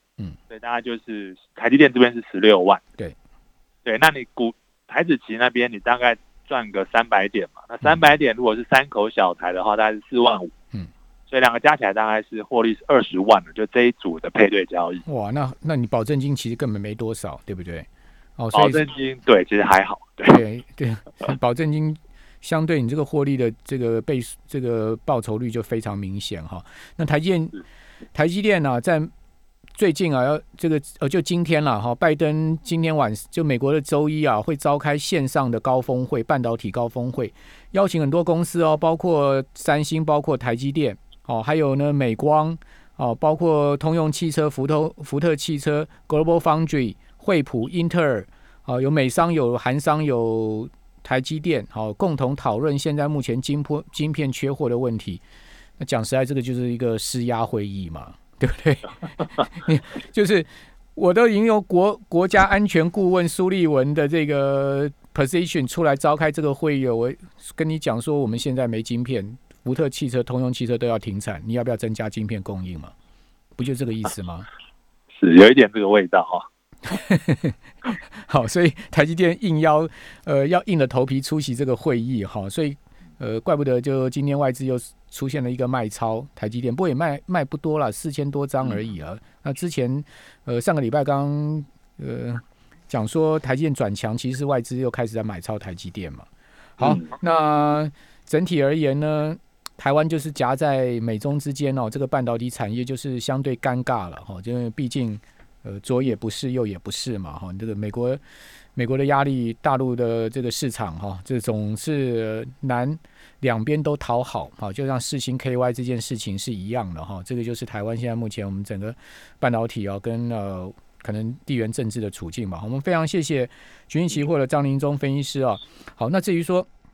嗯，对，大概就是台积电这边是十六万，对，对，那你股台子期那边你大概赚个三百点嘛。那三百点如果是三口小台的话，大概是四万五。嗯，所以两个加起来大概是获利是二十万的，就这一组的配对交易。哇，那那你保证金其实根本没多少，对不对？哦，保证金对，其实还好。对对，保证金相对你这个获利的这个倍这个报酬率就非常明显哈。那台积电台积电呢，在最近啊，要这个呃，就今天了哈。拜登今天晚就美国的周一啊，会召开线上的高峰会，半导体高峰会，邀请很多公司哦，包括三星，包括台积电，哦，还有呢美光，哦，包括通用汽车、福特、福特汽车、Global Foundry、惠普、英特尔，哦，有美商、有韩商、有台积电，好，共同讨论现在目前晶片晶片缺货的问题。那讲实在，这个就是一个施压会议嘛。对不对？你 就是我都已经由国国家安全顾问苏立文的这个 position 出来召开这个会议，我跟你讲说，我们现在没晶片，福特汽车、通用汽车都要停产，你要不要增加晶片供应嘛？不就这个意思吗？是有一点这个味道哈。好，所以台积电应邀呃要硬着头皮出席这个会议哈，所以。呃，怪不得就今天外资又出现了一个卖超台积电，不过也卖卖不多了，四千多张而已啊。那之前呃上个礼拜刚呃讲说台积电转强，其实外资又开始在买超台积电嘛。好，那整体而言呢，台湾就是夹在美中之间哦，这个半导体产业就是相对尴尬了哈，因为毕竟呃左也不是，右也不是嘛哈，这个美国。美国的压力，大陆的这个市场哈，这总是难两边都讨好哈，就像世星 KY 这件事情是一样的哈。这个就是台湾现在目前我们整个半导体啊，跟呃可能地缘政治的处境吧。我们非常谢谢群益期货的张林忠分析师啊。好，那至于说